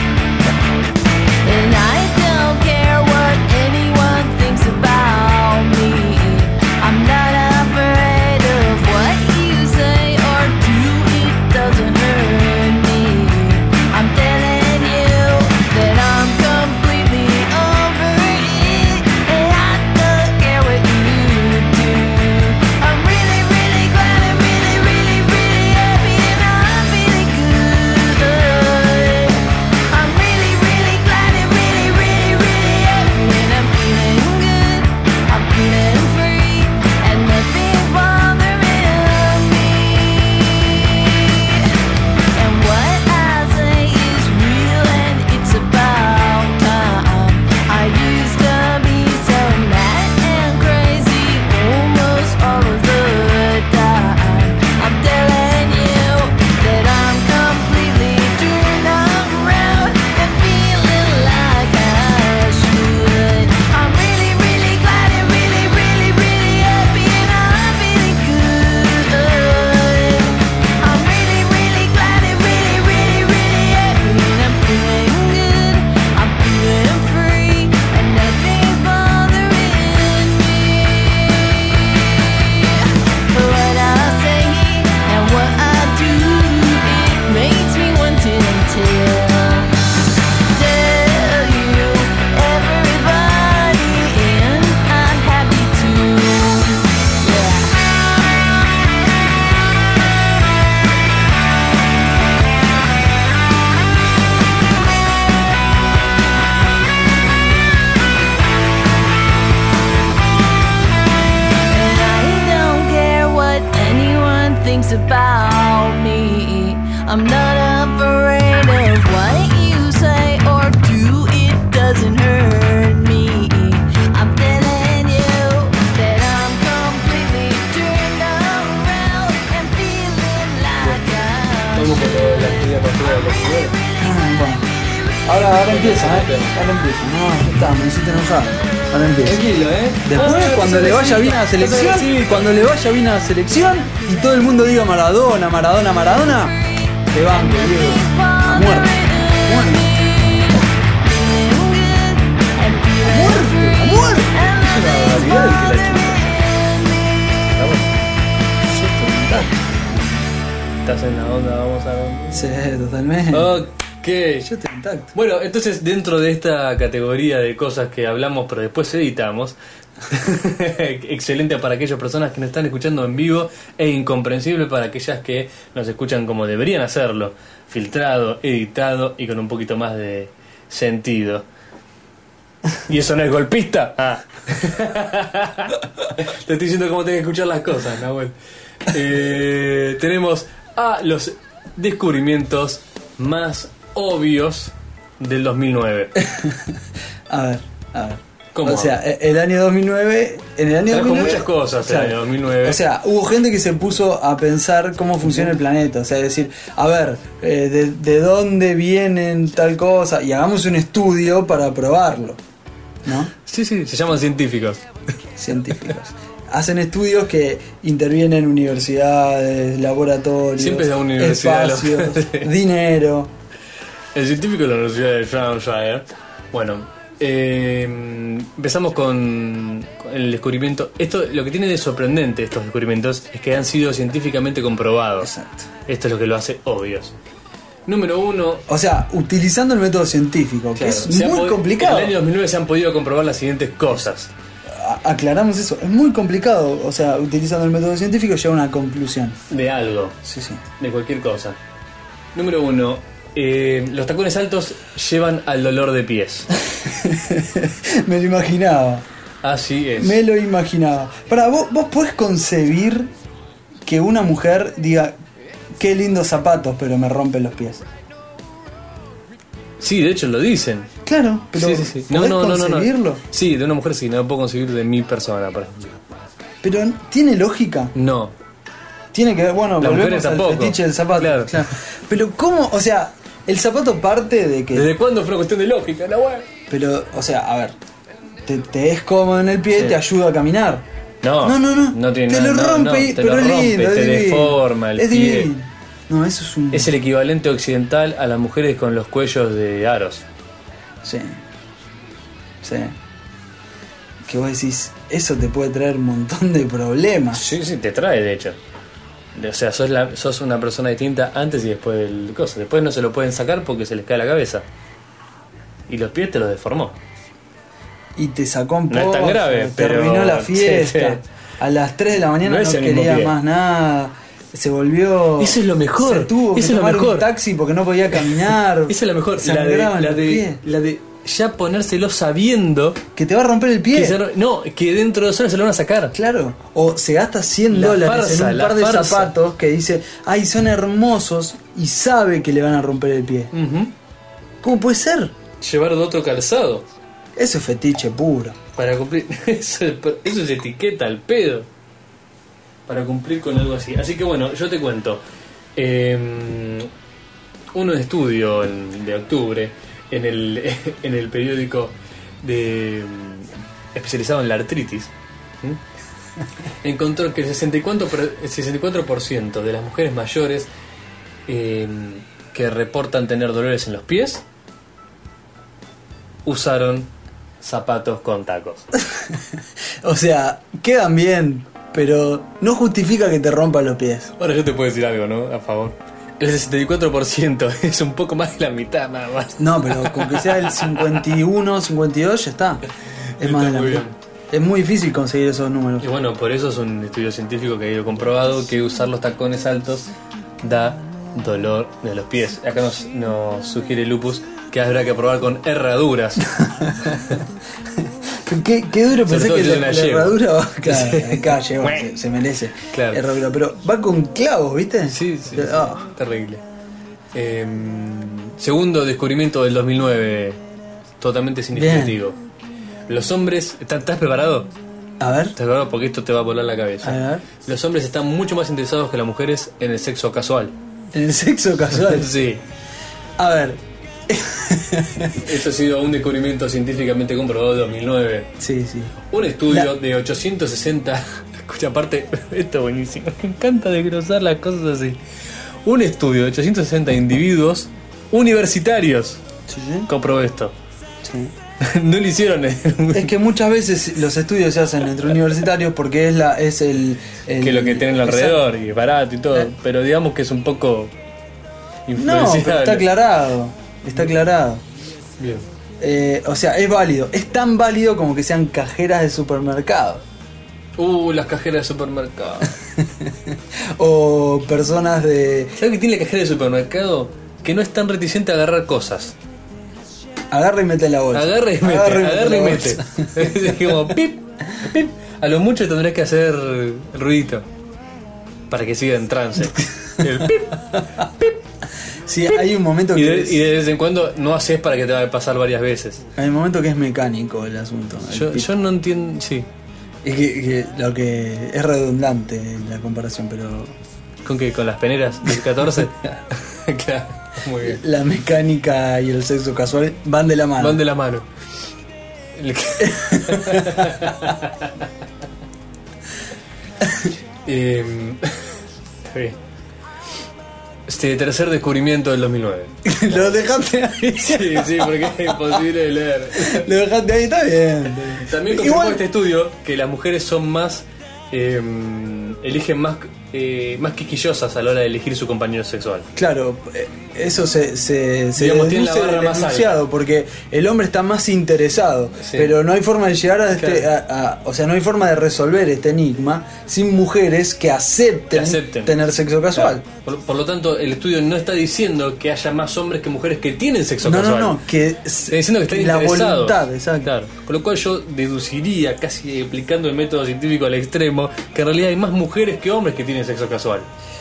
And I don't care what anyone thinks about me. I'm not afraid of what you say or do. It doesn't hurt me. I'm telling you that I'm completely over it, and I don't care what you do. I'm really, really glad and really, really, really happy, and I'm feeling good. I'm really, really glad and really, really, really happy and I'm feeling good. I'm feeling free and nothing bothering me. And what I say is real and it's about time. I used to be so mad and crazy almost all of the time. I'm telling you that I'm completely turned around and feeling like I should. I'm really, really glad and really, really, really happy and I'm feeling good. I'm really, really glad and really, really, really happy and I'm feeling good. I'm feeling free and nothing's bothering me. What I say and what I do, it makes me want to tell, tell you everybody, and I'm happy too. Yeah. And I don't care what anyone thinks about me. I'm not afraid of what you say or do, it doesn't hurt me. I'm telling you that I'm completely turned around and feeling like I Vamos con lo de la actividad pasiva de los jugadores. Ah, bueno. Ahora, ahora empieza, ¿eh? Ahora empieza. No, ya está, me hiciste enojar. Ahora empieza. Tranquilo, eh. Después, Ah, cuando sos le vaya agresivo, bien a la sos selección, agresivo. cuando le vaya bien a la selección y todo el mundo diga Maradona, Maradona, Maradona, te banco, Diego. A muerte. A muerte. A muerte. A muerte. Es una barbaridad el que la chupa. Está bueno. Estás en la onda, vamos a... Sí, totalmente. Ah. Ok. Yo te intacto. Bueno, entonces dentro de esta categoría de cosas que hablamos pero después editamos, Excelente para aquellas personas que nos están escuchando en vivo e incomprensible para aquellas que nos escuchan como deberían hacerlo, filtrado, editado y con un poquito más de sentido. ¿Y eso no es golpista? Ah. Te estoy diciendo cómo tenés que escuchar las cosas, Nahuel. Eh, tenemos a los descubrimientos más obvios del 2009. A ver, a ver. ¿Cómo? O sea, e- el año 2009. En el año Trajo 2009, muchas cosas el año 2009. O sea, hubo gente que se puso a pensar cómo funciona el planeta. O sea, es decir, a ver, eh, de, de dónde vienen tal cosa? Y hagamos un estudio para probarlo. ¿No? Sí, sí, se llaman científicos. Científicos. Hacen estudios que intervienen universidades, laboratorios, Siempre es la universidad, espacios, lo- dinero. El científico de la Universidad de Shropshire. Bueno, eh, empezamos con, con el descubrimiento. Esto, lo que tiene de sorprendente estos descubrimientos es que han sido científicamente comprobados. Exacto. Esto es lo que lo hace obvios. Número uno. O sea, utilizando el método científico, que claro, es se ha muy pod- complicado. En el año 2009 se han podido comprobar las siguientes cosas. A- aclaramos eso, es muy complicado, o sea, utilizando el método científico llega a una conclusión. De algo. Sí, sí. De cualquier cosa. Número uno. eh, los tacones altos llevan al dolor de pies. Me lo imaginaba, Así es. me lo imaginaba. Para vos, vos podés concebir que una mujer diga, qué lindos zapatos, pero me rompen los pies. Sí, de hecho lo dicen. Claro, pero sí, sí, sí. ¿podés concebirlo? Sí, de una mujer sí, no lo puedo conseguir de mi persona, por ejemplo. Pero tiene lógica, No. tiene que ver, bueno, Las volvemos mujeres al tampoco. fetiche del zapato. Claro. Pero cómo, o sea, el zapato parte de que... ¿Desde cuándo fue una cuestión de lógica, la web? Pero, o sea, a ver, te, te es cómodo en el pie, Sí. te ayuda a caminar. No, no, no. no. no tiene te nada- lo no, rompe, no, te pero lo es rompe, lindo. te es divino. deforma el es pie. divino. No, eso es un. Es el equivalente occidental a las mujeres con los cuellos de aros. Sí. Sí. Que vos decís, eso te puede traer un montón de problemas. Ah, Sí, sí, te trae, de hecho. O sea, sos, la- sos una persona distinta antes y después del coso. Después no se lo pueden sacar porque se les cae la cabeza. Y los pies te los deformó. Y te sacó un No es poco. tan grave, te pero- arruinó la sí, fiesta. sí. A las 3 de la mañana No no, es el mismo quería pie. más nada. Se volvió. Eso es lo mejor, Se tuvo que eso es lo tomar mejor. un taxi porque no podía caminar. Esa es la mejor. La de, sangraban la, los pies. de, la de ya ponérselo sabiendo Que te va a romper el pie. que se- no, que dentro de dos horas se lo van a sacar. Claro. O se gasta 100 La dólares farsa, en un la par de farsa. zapatos que dice, ay, son hermosos y sabe que le van a romper el pie. Ujú. ¿Cómo puede ser? Llevar de otro calzado Eso es fetiche puro. para cumplir. Eso, es- eso es etiqueta al pedo. Para cumplir con algo así. Así que bueno, yo te cuento. Eh, uno de estudio en- de octubre en el, en el periódico de, em, especializado en la artritis. ¿m? encontró que el 64%, per- el 64 de las mujeres mayores eh, que reportan tener dolores en los pies usaron zapatos con tacos. O sea, quedan bien, pero no justifica que te rompan los pies. Ahora yo te puedo decir algo, ¿no? A favor. El 64% es un poco más de la mitad nada más. No, pero con que sea el 51, 52 ya está. Es más de la muy mitad. bien. Es muy difícil conseguir esos números. Y bueno, por eso es un estudio científico que ha ido comprobado que usar los tacones altos da dolor de los pies. Acá nos, nos sugiere Lupus que habrá que probar con herraduras. Qué, qué duro pensé todo que si la, es una la yegua. herradura va claro, acá llegó, se, se merece. Claro. Herradura, pero va con clavos, ¿viste? Sí, sí, sí, Ah, terrible. Eh, segundo descubrimiento del 2009, totalmente significativo. Los hombres, ¿estás estás preparado? a ver. Te aclaro porque esto te va a volar la A cabeza. ver. Los hombres están mucho más interesados que las mujeres en el sexo casual. En el sexo casual. Sí. A ver, Esto ha sido un descubrimiento científicamente comprobado en 2009. sí, sí. Un estudio La- de 860. Escucha, aparte, esto es buenísimo. Me encanta desglosar las cosas así. Un estudio de 860 individuos universitarios Sí, sí. comprobó esto. Sí. No lo hicieron. Es que muchas veces los estudios se hacen entre universitarios porque es la es el, el- que lo que tienen alrededor y es barato y todo. Pero digamos que es un poco. Exacto. No, pero influenciable. está aclarado. Está aclarado. Bien. eh, o sea, es válido. Es tan válido como que sean cajeras de supermercado. Uh, las cajeras de supermercado. O personas de... ¿Sabes qué tiene la cajera de supermercado? Que no es tan reticente a agarrar cosas. Agarra y mete la bolsa. Agarra y mete, Agarra agarra y la mete. bolsa. Es como pip, pip. A lo mucho tendrás que hacer ruidito para que siga en trance. El pip. Sí, hay un momento Y que... de, es- y de vez en cuando no haces para que te vaya a pasar varias veces. Hay un momento que es mecánico el asunto. el Yo, pip. yo no entiendo. Sí. Es que, que lo que es redundante la comparación, pero ¿Con qué? ¿Con las peneras del 14? claro. Muy bien. la mecánica y el sexo casual van de la mano. Van de la mano. El- Em, está bien. Este tercer descubrimiento del 2009. lo dejaste ahí. Sí, sí, porque es imposible de leer. Lo dejaste ahí, está bien. También confirmó Igual, este estudio que las mujeres son más. em, eligen más, eh, más quisquillosas a la hora de elegir su compañero sexual. Claro, eh, eso se, se, se Digamos, tiene la deduce barra del más alta. enunciado, porque el hombre está más interesado, Sí. pero no hay forma de llegar a este... Claro. a- a- o sea, no hay forma de resolver este enigma sin mujeres que acepten, Que acepten. tener sexo casual. Por, por lo tanto, el estudio no está diciendo que haya más hombres que mujeres que tienen sexo No, no, casual. no, que, Está diciendo que están la interesados. voluntad, exacto. Claro. Con lo cual yo deduciría, casi aplicando el método científico al extremo, que en realidad hay más mujeres que hombres que tienen sexo casual.